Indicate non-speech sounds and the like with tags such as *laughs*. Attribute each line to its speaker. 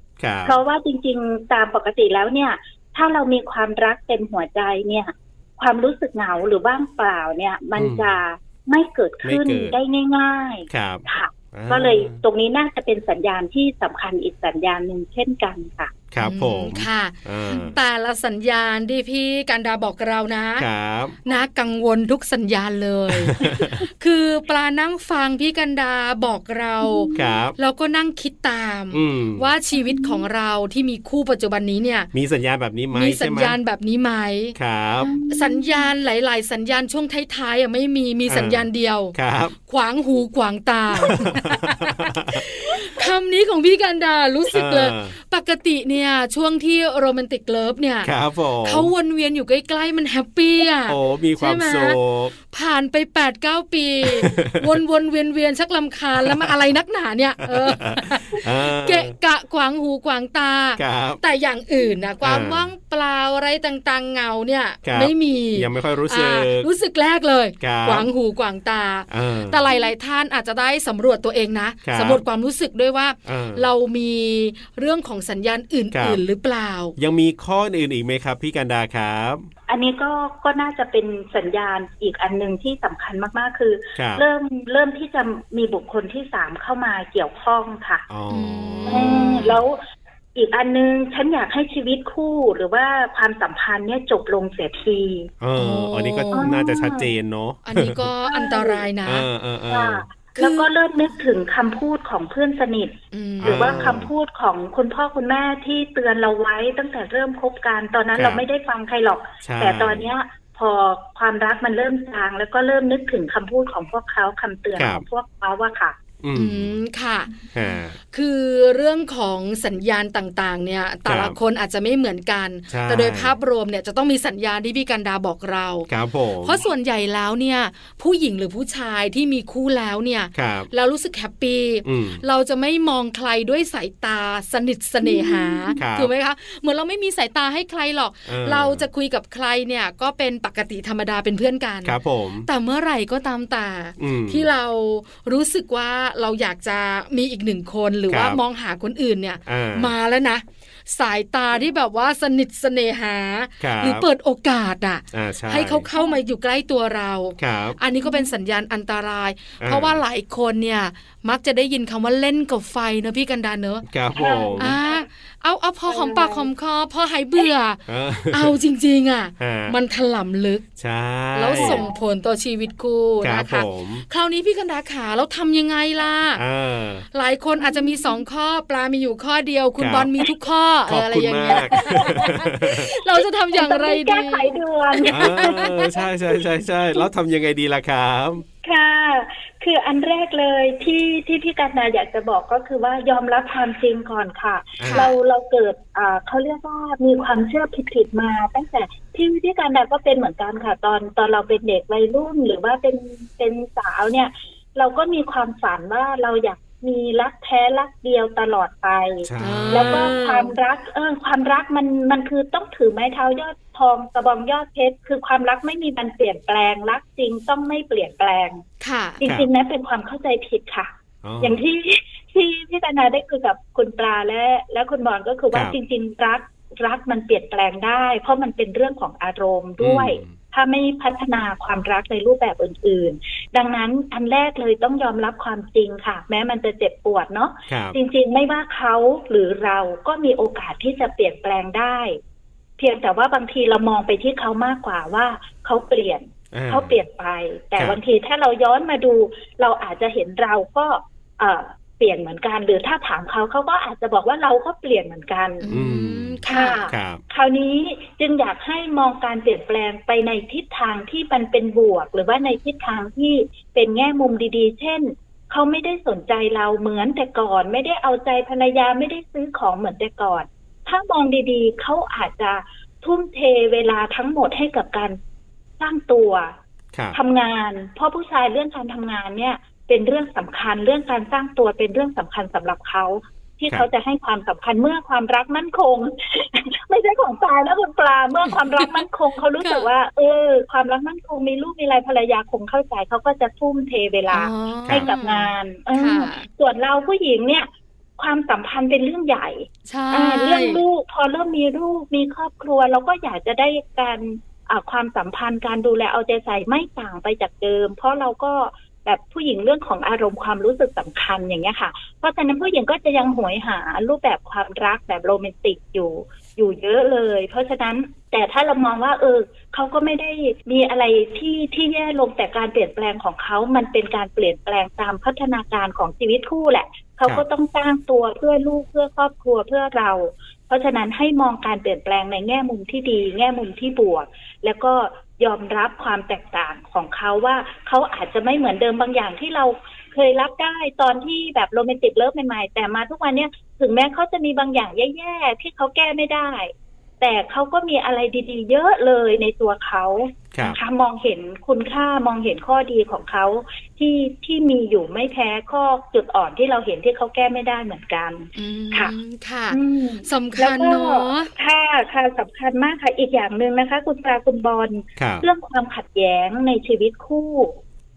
Speaker 1: ครับ
Speaker 2: เพราะว่าจริงๆ ตามปกติแล้วเนี่ย ถ้าเรามีความรักเต็มหัวใจเนี่ย ความรู้สึกเหงาหรือว่างเปล่าเนี่ย มัน
Speaker 1: อืม
Speaker 2: จะไม่เกิดขึ้น
Speaker 1: ไม่เกิด
Speaker 2: ได้ง่าย
Speaker 1: ครับ
Speaker 2: ๆ ค่ะ
Speaker 1: อ่า
Speaker 2: ก็เลยตรงนี้น่าจะเป็นสัญญาณที่สำคัญอีกสัญญาณหนึ่งเช่นกันค่ะ
Speaker 1: ครับ
Speaker 3: อื
Speaker 1: ผม
Speaker 3: ค่ะ
Speaker 1: อ่า
Speaker 3: แต่ละสัญญาณที่พี่กันดาบอกเรานะ
Speaker 1: ครับ
Speaker 3: น่ากังวลทุกสัญญาณเลย
Speaker 1: *laughs*
Speaker 3: คือปลานั่งฟังพี่กันดาบอกเรา
Speaker 1: ครับ
Speaker 3: แล้วก็นั่งคิดตาม
Speaker 1: อืม
Speaker 3: ว่าชีวิตของเราที่มีคู่ปัจจุบันนี้เนี่ย
Speaker 1: มีสัญญาณแบบนี้ไหม
Speaker 3: มีสัญ
Speaker 1: ใช่ไหม
Speaker 3: ญาณแบบนี้ไหม
Speaker 1: ครับ
Speaker 3: สัญญาณหลาย ๆ สัญญาณช่วงท้ายๆอ่ะไม่มีมี
Speaker 1: อ่า
Speaker 3: สัญญาณเดียว
Speaker 1: ครับ
Speaker 3: ขวางหูขวางตา *laughs* คำนี้ของพี่กันดารู้สึกเลย
Speaker 1: อ่า
Speaker 3: ปกติเนี่ยช่วงที่โรแมนติกเลิฟเนี่ย
Speaker 1: ครับผม
Speaker 3: เขาวนเวียนอยู่ใกล้ ๆ มันแฮปปี้อ่ะ
Speaker 1: โอ้มีความ
Speaker 3: ใช่ไหม
Speaker 1: สุข
Speaker 3: ผ่านไป8ปดเปีว
Speaker 1: *laughs*
Speaker 3: นวนๆเวียนเวียนๆชักลำคาญแล้วมาอะไรนักหนาเนี่ยเอ
Speaker 1: *laughs*
Speaker 3: อ
Speaker 1: อ่า
Speaker 3: เกะกะขวางหูขวางตา
Speaker 1: ครับ
Speaker 3: แต่อย่างอื่นนะความ
Speaker 1: อ่า
Speaker 3: ว่างเปล่าอะไรต่างๆเงาเนี่ย
Speaker 1: ครับ
Speaker 3: ไม่มี
Speaker 1: ยังไม่ค่อยรู้สึก
Speaker 3: อ่ารู้สึกแรกเลย
Speaker 1: ครับ
Speaker 3: ขวางหูขวางตา
Speaker 1: อ่า
Speaker 3: แต่หลายๆท่านอาจจะได้สำรวจตัวเองนะครับ สำรวจความรู้สึกด้วยว่า
Speaker 1: อ่า
Speaker 3: เรามีเรื่องของสัญญาณอ
Speaker 1: ครั
Speaker 3: ื่
Speaker 1: บ
Speaker 3: นๆหรือเปล่า
Speaker 1: ยังมีข้ออื่นอีกไหมครับ พี่กันดาครับ
Speaker 2: อันนี้ก็ก็น่าจะเป็นสัญญาณอีกอันหนึ่งที่สำคัญมากๆ คือ
Speaker 1: ครับ
Speaker 2: เริ่มเริ่มที่จะมีบุคคลที่สามเข้ามาเกี่ยวข้องค่ะ
Speaker 1: อ๋อ
Speaker 3: อื
Speaker 2: อืมแล้วอีกอันนึงฉันอยากให้ชีวิตคู่หรือว่าความสัมพันธ์เนี่ยจบลงเสียที
Speaker 1: เอออันนี้ก็
Speaker 3: อ๋อ
Speaker 1: น่าจะชัดเจนเนาะ
Speaker 3: อันนี้ก็อันตรายนะ
Speaker 1: เออเออเออ
Speaker 2: ค่ะ
Speaker 3: คือ
Speaker 2: แล้วก็เริ่มนึกถึงคำพูดของเพื่อนสนิท
Speaker 3: ม
Speaker 2: หรือว่าคำ
Speaker 1: อ่า
Speaker 2: พูดของคุณพ่อคุณแม่ที่เตือนเราไว้ตั้งแต่เริ่มคบกันตอนนั้น
Speaker 1: ครับ
Speaker 2: เราไม่ได้ฟังใครหรอก
Speaker 1: ใช่
Speaker 2: แต่ตอนเนี้ยพอความรักมันเริ่มจาง แล้วก็เริ่มนึกถึงคำพูดของพวกเขาคำเตือนของพวกเขาว่าค่ะ
Speaker 1: อืม
Speaker 3: อืมค่ะ
Speaker 1: อ่า
Speaker 3: คือเรื่องของสัญญาณต่างๆ เนี่ย แต่ละคนอาจจะไม่เหมือนกัน
Speaker 1: ใช่
Speaker 3: แต่โดยภาพรวมเนี่ยจะต้องมีสัญญาณที่พี่กันดาบอกเรา
Speaker 1: ครับผม
Speaker 3: เพราะส่วนใหญ่แล้วเนี่ย ผู้หญิงหรือผู้ชายที่มีคู่แล้วเนี่ย
Speaker 1: ครับ
Speaker 3: แล้วรู้สึกแฮปปี้
Speaker 1: อืม
Speaker 3: เราจะไม่มองใครด้วยสายตาสนิทเสน่หา
Speaker 1: ครับ
Speaker 3: ถูกไหมคะ เหมือนเราไม่มีสายตาให้ใครหรอก
Speaker 1: เออ
Speaker 3: เราจะคุยกับใครเนี่ยก็เป็นปกติธรรมดาเป็นเพื่อนกัน
Speaker 1: ครับผม
Speaker 3: แต่เมื่อไหร่ก็ตามแต่
Speaker 1: อืม
Speaker 3: ที่เรารู้สึกว่าเราอยากจะมีอีกหนึ่งคนหรือ
Speaker 1: ครับ
Speaker 3: ว่ามองหาคนอื่นเนี่ย
Speaker 1: อ่าม
Speaker 3: มาแล้วนะ สายตาที่แบบว่าสนิทเสน่หา
Speaker 1: ครับ
Speaker 3: หรือเปิดโอกาสอ่ะ
Speaker 1: อ่าใช่
Speaker 3: ให้เขาเข้ามาอยู่ใกล้ตัวเรา
Speaker 1: ครับ
Speaker 3: อันนี้ก็เป็นสัญญาณอันตราย
Speaker 1: อ่า
Speaker 3: เพราะว่าหลายคนเนี่ย มักจะได้ยินคำว่าเล่นกับไฟเนอะพี่กันดาเนอะ
Speaker 1: ครับผม
Speaker 3: อ่าเอาเอาพอหอมปากหอมคอพอหายเบื่อ
Speaker 1: เออ
Speaker 3: เอาจริงๆอ่ะ
Speaker 1: ฮะ
Speaker 3: มันถล่ำลึก
Speaker 1: ใช่
Speaker 3: แล้วส่งผลต่อชีวิตคู่
Speaker 1: ครับ
Speaker 3: นะ
Speaker 1: ผ
Speaker 3: คะ
Speaker 1: ม
Speaker 3: คราวนี้พี่กันดาขาแล้วทำยังไงล่ะ
Speaker 1: เออ
Speaker 3: หลายคนอาจจะมีสองข้อปลามีอยู่ข้อเดียว คุณ
Speaker 1: ครับ
Speaker 3: บอลมีทุกข้อ
Speaker 1: *laughs* ขอบ
Speaker 3: อะไร
Speaker 1: คุณ
Speaker 3: อย่าง
Speaker 1: มา
Speaker 3: เงี้ย
Speaker 1: ก
Speaker 3: เราจะทำอย่างไร
Speaker 2: แก้
Speaker 3: ดี
Speaker 2: *laughs* ไขด่วน
Speaker 1: เออใช่ใช่ใช่ใช่แล้วทำยังไงดีล่ะครับ
Speaker 2: ค่ะ คืออันแรกเลยที่ที่พี่กันนาอยากจะบอกก็คือว่ายอมรับความจริงก่อนค่ะ
Speaker 1: อ่า
Speaker 2: เราเราเกิดอ่าเขาเรียกว่ามีความเชื่อผิดๆมาตั้งแต่ที่พี่กันดาก็เป็นเหมือนกันค่ะ ตอนตอนเราเป็นเด็กวัยรุ่นหรือว่าเป็นเป็นสาวเนี่ย เราก็มีความฝันว่าเราอยากมีรักแท้รักเดียวตลอดไป
Speaker 1: ใช่
Speaker 2: แล้วก็ความรักเออความรักมันมันคือต้องถือไม้เท้ายอดทองกระบองยอดเพชรคือความรักไม่มีมันเปลี่ยนแปลงรักจริงต้องไม่เปลี่ยนแปลง
Speaker 3: ค่ะ
Speaker 2: จริงๆนะเป็นความเข้าใจผิดค่ะ อย่างที่ที่พี่ตานาได้คุยกับคุณปลาและ และคุณบอลก็คือว่า
Speaker 1: ครับ
Speaker 2: จริง ๆ รักรักมันเปลี่ยนแปลงได้ เพราะมันเป็นเรื่องของอารมณ์ด้วย
Speaker 1: อืม
Speaker 2: ถ้าไม่พัฒนาความรักในรูปแบบอื่น ๆ ดังนั้นอันแรกเลยต้องยอมรับความจริงค่ะ แม้มันจะเจ็บปวดเนาะ
Speaker 1: ครับ
Speaker 2: จริงๆ ไม่ว่าเขาหรือเราก็มีโอกาสที่จะเปลี่ยนแปลงได้ เพียงแต่ว่าบางทีเรามองไปที่เขามากกว่าว่าเขาเปลี่ยน เขาเปลี่ยนไป แต่
Speaker 1: ครับ
Speaker 2: บางทีถ้าเราย้อนมาดู เราอาจจะเห็นเราก็เอ่อเปลี่ยนเหมือนกัน หรือถ้าถามเขาเขาก็อาจจะบอกว่าเราก็เปลี่ยนเหมือนกัน
Speaker 3: อืมค่ะ
Speaker 2: ค่ะ
Speaker 1: ครับ
Speaker 2: คราวนี้จึงอยากให้มองการเปลี่ยนแปลงไปในทิศทางที่มันเป็นบวก หรือว่าในทิศทางที่เป็นแง่มุมดีๆ เช่น เขาไม่ได้สนใจเราเหมือนแต่ก่อน ไม่ได้เอาใจภรรยาไม่ได้ซื้อของเหมือนแต่ก่อน ถ้ามองดีๆ เขาอาจจะทุ่มเทเวลาทั้งหมดให้กับการสร้างตัว
Speaker 1: ครับ
Speaker 2: ทำงานเพราะผู้ชายเรื่องการทำงานเนี่ย เป็นเรื่องสำคัญเรื่องการสร้างตัวเป็นเรื่องสำคัญสำหรับเขา ที่
Speaker 1: ครับ
Speaker 2: เขาจะให้ความสำคัญเมื่อความรักมั่นคง *laughs* ไม่ใช่ของตายนะคุณปลาเมื่อความรักมั่นคงเขารู้สึกว่า เออ ความรักมั่นคงมีลูกมีอะไรภรรยาคงเข้าใจเขาก็จะทุ่มเทเวลา ให้กับงานเออ
Speaker 3: ค่ะ
Speaker 2: ส่วนเราผู้หญิงเนี่ย ความสัมพันธ์เป็นเรื่องใหญ่
Speaker 3: ใช่
Speaker 2: อ่าเรื่องลูก พอเริ่มมีลูกมีครอบครัวเราก็อยากจะได้การอ่าความสัมพันธ์การดูแลเอาใจใส่ไม่ต่างไปจากเดิม เพราะเราก็แบบผู้หญิงเรื่องของอารมณ์ความรู้สึกสำคัญอย่างเงี้ยค่ะ เพราะฉะนั้นผู้หญิงก็จะยังหวยหารูปแบบความรักแบบโรแมนติกอยู่ อยู่เยอะเลย เพราะฉะนั้นแต่ถ้าเรามองว่า เออเขาก็ไม่ได้มีอะไรที่ที่แย่ลงแต่การเปลี่ยนแปลงของเขา มันเป็นการเปลี่ยนแปลงตามพัฒนาการของชีวิตคู่แหละ เขาก็ต้องสร้างตัวเพื่อลูกเพื่อครอบครัวเพื่อเรา เพราะฉะนั้นให้มองการเปลี่ยนแปลงในแง่มุมที่ดี แง่มุมที่บวก แล้วก็ยอมรับความแตกต่างของเขาว่าเขาอาจจะไม่เหมือนเดิมบางอย่างที่เราเคยรับได้ตอนที่แบบโรแมนติกเลิฟใหม่ๆแต่มาทุกวันเนี้ยถึงแม้เขาจะมีบางอย่างแย่ๆที่เขาแก้ไม่ได้ แต่เขาก็มีอะไรดีๆ เยอะเลยในตัวเขา
Speaker 1: ครับ
Speaker 2: นะคะมองเห็นคุณค่ามองเห็นข้อดีของเขาที่ที่มีอยู่ไม่แพ้ข้อจุดอ่อนที่เราเห็นที่เขาแก้ไม่ได้เหมือนกัน
Speaker 3: อืม
Speaker 2: ค่ะ
Speaker 3: ค่ะ
Speaker 2: อืม
Speaker 3: สำคัญเนาะ
Speaker 2: ค่ะค่ะสำคัญมากค่ะ อีกอย่างหนึ่งนะคะ คุณปลาคุณบอล
Speaker 1: ครับ
Speaker 2: เรื่องความขัดแย้งในชีวิตคู่